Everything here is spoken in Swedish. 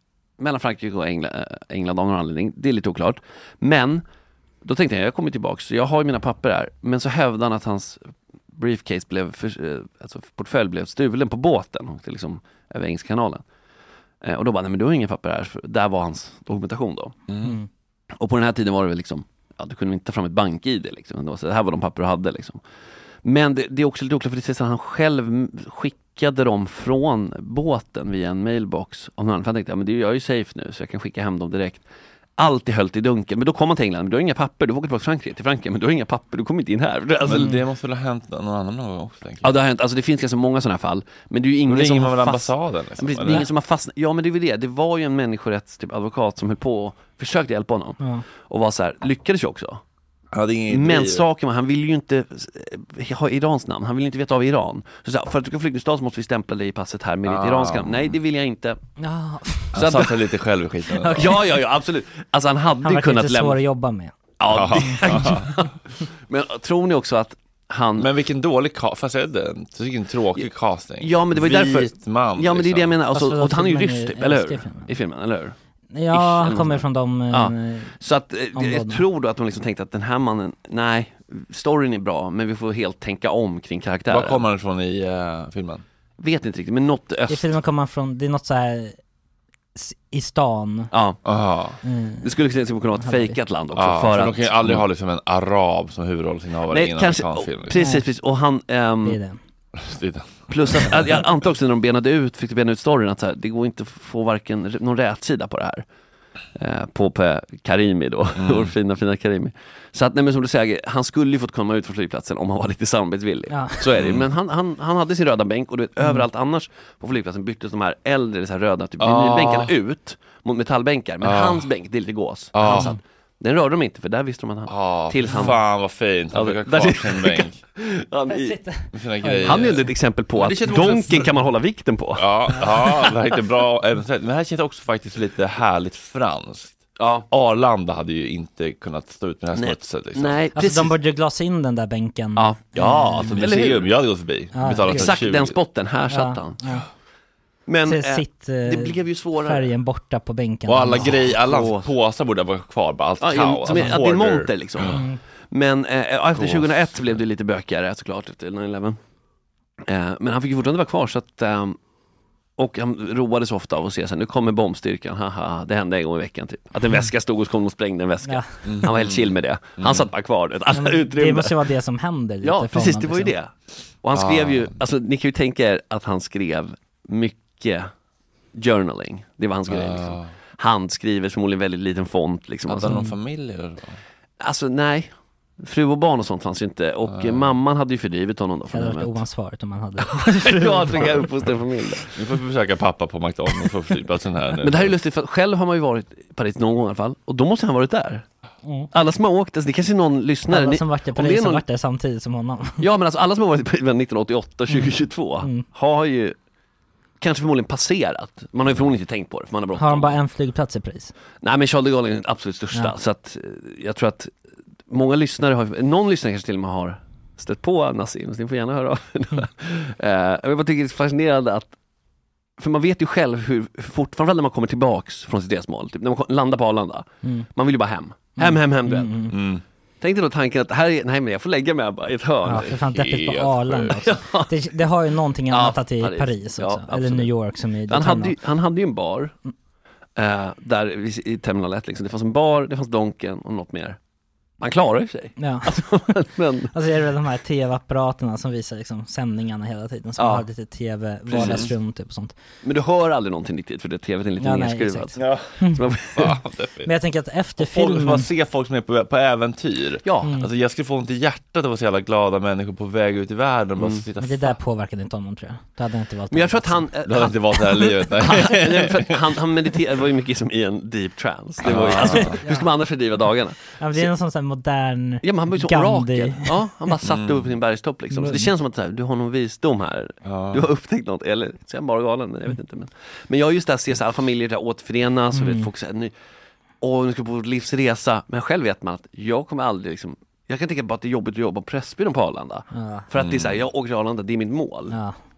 mellan Frankrike och England, eh, England av någon anledning, det är lite oklart. Men då tänkte jag, jag kommer tillbaks, så jag har ju mina papper här. Men så hävdade han att hans briefcase blev, för, eh, alltså portfölj blev stulen på båten, Han åkte liksom över Engelska kanalen. Eh, Och då bara, nej men du har inga papper här, för där var hans dokumentation då. Mm. Och på den här tiden var det väl liksom, ja du kunde väl inte ta fram ett bank-id liksom. Det, var så, det här var de papper du hade liksom. Men det, det är också lite oklart för det sägs att han själv m- skickade dem från båten via en mailbox. Om han tänkte, ja men det, jag är ju safe nu så jag kan skicka hem dem direkt. Allt är höllt i dunkel, men då kommer han till England, men du har inga papper, du åker tillbaka till Frankrike, till Frankrike, men du har inga papper, du kommer inte in här. Alltså, men det måste väl ha hänt någon annan någon gång också? tänker Ja det har hänt, alltså det finns ganska många sådana här fall. Men det är ju ingen ringer som man har väl fast- ambassaden, Ja, liksom, precis, det är eller? ingen som har fastnat. Ja men det är väl det, det var ju en människorättstyp advokat som höll på och försökte hjälpa honom. Ja. Och var så här, lyckades ju också. inget driv. men saken var, han ville ju inte eh, ha Irans namn, han ville inte veta av Iran. Så, så här, för att du kan flyktingstatus måste vi stämpla dig i passet här med ditt Ah. iranska namn. Nej det vill jag inte. Ja. Han satte lite själv i skiten. ja, ja, ja absolut. Alltså han hade Han ju var kunnat lite lämna. svår att jobba med. Ja, det... men tror ni också att han... Men vilken dålig cast, fast är det en- vilken tråkig casting. Ja men det var ju därför. Vit man. liksom. Ja men det är det jag menar, alltså, Fast och han är ju filmen ryss är- typ, eller älskar hur? filmen. I filmen, eller hur? Ja, eller han något kommer sånt. från de... eh, Ja. Så att, eh, jag områdena. tror då att de liksom tänkte att den här mannen, nej, storyn är bra men vi får helt tänka om kring karaktären. Var kommer han ifrån i eh, filmen? Vet inte riktigt, men något I öst. filmen kommer han från, det är något så här s- i stan. Ja. Mm. Det skulle till exempel kunna vara ett Hade vi. fejkat land också Ja, för, för att... de kan ju aldrig ha liksom en arab som huvudrollsinnehavare i Nej, en kanske, amerikansk film. Liksom. precis, precis, och han... ehm, Det är den. Det är den. Plus att, att jag antar också när de benade ut, fick de bena ut storyn att så här, det går inte att få varken r- någon rätsida på det här. Eh, på, på Karimi då, Mm. vår fina fina Karimi. Så att, nej men som du säger, han skulle ju fått komma ut från flygplatsen om han var lite samarbetsvillig. Ja. Så är det ju. men han, han, han hade sin röda bänk och du vet, överallt annars på flygplatsen byttes de här äldre så här röda typ, Ah. vinylbänkarna ut mot metallbänkar. Men Ah. hans bänk, det är lite gås, Ah. han satt, den rörde de inte för där visste de att han... Ja, tills han- Ah, Fan vad fint, han Ja, fick där ha kvar sitter- sin bänk. Han, Alltså, Med sina grejer. han är ju ett exempel på Men det att känns också- donken kan man hålla vikten på. Ja, ja det här är bra eventuellt. Men det här känns också faktiskt lite härligt franskt. Ja. Arlanda hade ju inte kunnat stå ut med den här Nej. smutsen liksom. alltså, de borde ju glasa in den där bänken. Ja, ja alltså, Alltså, museum, jag hade gått förbi. Ja, Betalat Exakt 20. den spotten, här satt Ja, han. ja. Men Så eh, sitt, eh, det blev ju svårare. Färgen borta på bänken. Och alla Ja. grejer, alla hans påsar borde ha varit kvar, bara allt Ja, kaos. som är- alltså, att det är en hoarder. monter liksom. Ja. Men eh, efter Gås. 2001 blev det lite bökigare såklart efter 9-11. Eh, men han fick ju fortfarande vara kvar så att eh, Och han roades ofta av att se så här, nu kommer bombstyrkan, haha, det hände en gång i veckan typ. Att en väska stod och kom och sprängde en väska. Ja. Han var helt chill med det. Han Mm. satt bara kvar, vet, alla Men utrymde. Det måste ju vara det som händer lite Ja, för precis, honom, det var ju liksom. det. Och han skrev Ah. ju, alltså ni kan ju tänka er att han skrev mycket journaling. Det var hans grej. Liksom. Han skriver förmodligen väldigt liten font. Liksom. Hade Alltså, han någon familj eller? vad? Alltså nej, fru och barn och sånt fanns ju inte. Och eh, mamman hade ju fördrivit honom då Det från hade varit hemmet. oansvarigt om man hade Ja, att trycka upp hos den familjen. Nu får vi försöka pappa på McDonalds på flygplatsen här nu. Men det här är ju lustigt, för själv har man ju varit i Paris någon gång i alla fall. Och då måste han ha varit där. Mm. Alla som har åkt, alltså, det kanske är någon lyssnare. Alla Ni- som varit i om det är Paris har någon- varit där samtidigt som honom. Ja men alltså alla som har varit i Paris mellan 1988 och 2022 har ju kanske förmodligen passerat. Man har ju förmodligen inte tänkt på det för man har Har bråttom. de bara en flygplats i Paris? Nej men Charles de Gaulle är den absolut största. Ja. Så att eh, jag tror att många lyssnare har, någon lyssnare kanske till och med har stött på Nassim, så ni får gärna höra av er. Eh, Jag bara tycker det är fascinerande att för man vet ju själv hur hur fort, framförallt när man kommer tillbaks från sitt resmål, typ när man kom- landar på Arlanda, Mm. man vill ju bara hem. Hem, hem, hem, du vet. Mm. Tänk dig då tanken att här är, nej men jag får lägga mig bara i ett hörn. Ja, för fan deppigt Helt på Arlanda sjukt. också. Det, det har ju någonting annat att det är Paris. i Paris också. Ja, Eller absolut. New York som i han, hade ju, Downton. han hade ju en bar eh, där vid- i Terminal 1 liksom. Det fanns en bar, det fanns Donken och något mer. Man klarar ju sig. Ja. Alltså, men, Alltså det är väl de här tv-apparaterna som visar liksom sändningarna hela tiden, som Ja. har lite tv, Precis. vardagsrum typ och sånt. men du hör aldrig någonting riktigt för det tvn är lite Ja, nej, nerskruvad. exakt. Ja. Så man- Men jag tänker att efter Och folk, filmen, man ser folk som är på, på äventyr. Ja. Mm. Alltså jag skulle få ont i hjärtat av att se alla glada människor på väg ut i världen. Bara Mm. sitta, men det där påverkade inte honom tror jag. Det hade inte varit Men jag tror att han... Det hade inte varit det här livet, nej. Han, nej, för att han, han mediterade, det var ju mycket som i en deep trance. Det var ju, Ja. alltså, hur ska man annars fördriva dagarna? ja, men det är någon sån sån här modern Ja men han var ju så Gandhi. orakel. Ja, han bara satt upp på din bergstopp liksom. Mm. Så det känns som att så här, du har någon visdom här. Du har upptäckt något, eller så är han bara galen, jag vet inte. Men, men jag just det här, ser så här, familjer där återförenas och Mm. vet, folk säger nu, åh nu ska vi på vår livsresa. Men själv vet man att jag kommer aldrig liksom, jag kan tänka bara att det är jobbigt att jobba på Pressbyrån på Arlanda. Ja. För att det är Mm. så här, jag åker till Arlanda, det är mitt mål. Ja. Mm.